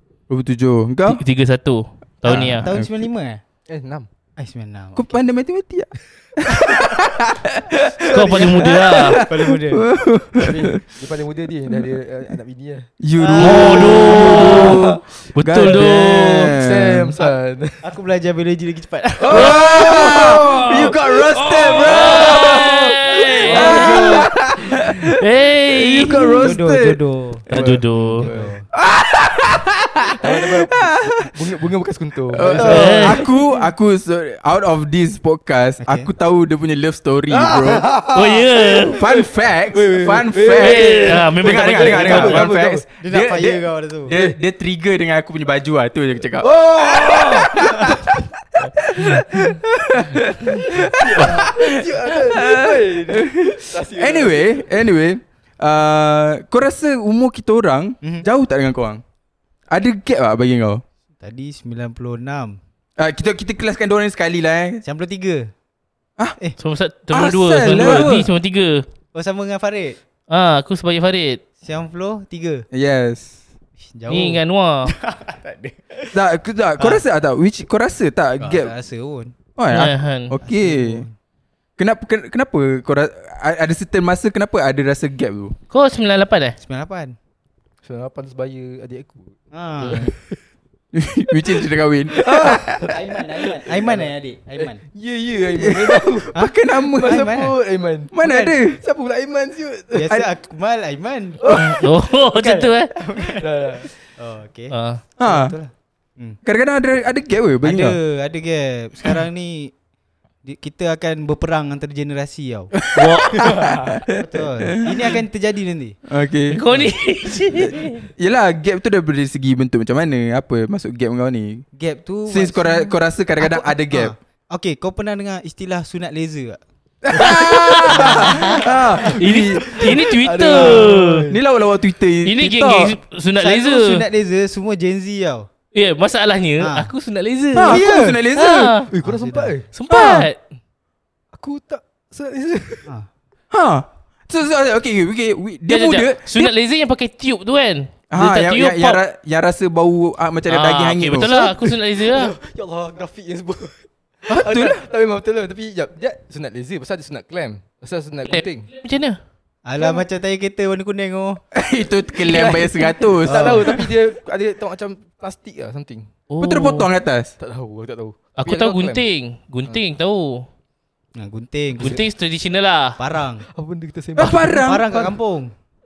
27. Engkau? 31 tahun ni ah. Tahun 95 eh? Eh, 6 Ai 96. Kau pandai matematik tak? Kau paling muda lah. paling muda. Dia paling muda dia Dah dia uh, anak bini lah You do. Oh, doh. Betul doh. God damn. Sam, son Aku belajar biologi lagi cepat. Oh, you got roasted, bro. Oh. Hey. You got Jodoh, roasted. jodoh. Tak jodoh. Bunga, bunga bekas kuntur Uh, Sorry, Eh. sorry. aku aku sorry, out of this podcast Okay. aku tahu dia punya love story bro. Oh ya. Fun facts, fun wait. facts. Ah, memang dengar, tak betul. dengar, dengar, dengar, Cover, fun facts. Dia nak fire kau ada tu. dia, dia trigger dengan aku punya baju lah tu je aku cakap. Oh, anyway, anyway, uh, kau rasa umur kita orang Mhm. jauh tak dengan kau orang? Ada gap tak bagi kau? Tadi 96. Uh, kita kita kelaskan dia orang ni sekali lah eh. 93. Semua sat semua dua, Asal semua dua, lah. ni semua tiga. Oh sama dengan Farid. Ah, aku sebagai Farid. 93. Yes. Ish, Jauh. Ni kan- dengan Noah. Tak, k- tak. Kau rasa tak? Which kau rasa gap. Ah, tak Tak gap? rasa pun. Oh, Ya, ya. Han. Okey. Kenapa ken- kenapa kau ra- a- ada certain masa kenapa ada rasa gap tu? Kau 98 eh? 98. So, lapan sebaya adik aku Ha. Which is dia dah kahwin. Aiman, Aiman. Aiman eh adik, Aiman. Ah, Ya, ya, Aiman Dia tahu Pakai nama Mana siapa? Aiman. sebut Aiman Mana ada? Siapa pula Aiman siut Biasa Ai- Akmal Aiman. Oh, macam tu eh. Dah, dah. Oh, okey. Ah. Ha. Betul lah. Hmm. Kadang-kadang ada ada gap ke Ada, bagi kau? ada gap. Sekarang ni di- kita akan berperang antara generasi tau. Betul. Ini akan terjadi nanti. Okey. Kau ni. Yelah gap tu daripada segi bentuk macam mana? Apa masuk gap kau ni? Gap tu Since kau, ra- kau rasa kadang-kadang ada gap. Ha. Okay, kau pernah dengar istilah sunat laser tak? Ah. Ini ini Twitter. Ha. Ni lawa-lawa Twitter Ini TikTok. geng-geng sunat Satu laser. Sunat laser semua Gen Z tau. Ya, yeah, masalahnya Ha. aku sunat laser. Ha, aku Ya. pun sunat laser. Ha. Eh, Ah, korang sempat eh? Sempat. Aku tak Sunat laser Ah. Ha. So, so okay, okay, okay. Dia Jap, jap, muda. jap. Sunat laser yang pakai tube tu kan. Ha, yang, yang, yang, pop. ra- yang rasa bau ah, macam ada Ah, daging hangit okay, Betul tu. lah, aku sunat laser lah. Ya Allah, grafik yang sebut Betul lah. Tak memang betul lah Tapi, jap, jap Sunat laser Pasal ada sunat clam Pasal sunat gunting Macam mana? Alah macam tayar kereta warna kuning oh. Itu kelem bayar seratus. Tak tahu tapi dia ada tengok macam plastik lah something. Oh. Betul potong atas. Tak tahu, aku tak tahu. Aku Tapi tahu ada clamp. gunting. Gunting Hmm. tahu. Ha, gunting, gunting. Oh, Gunting tradisional lah. Parang. Eh, Apa benda kita sembang? Ah, parang. Parang kat kampung.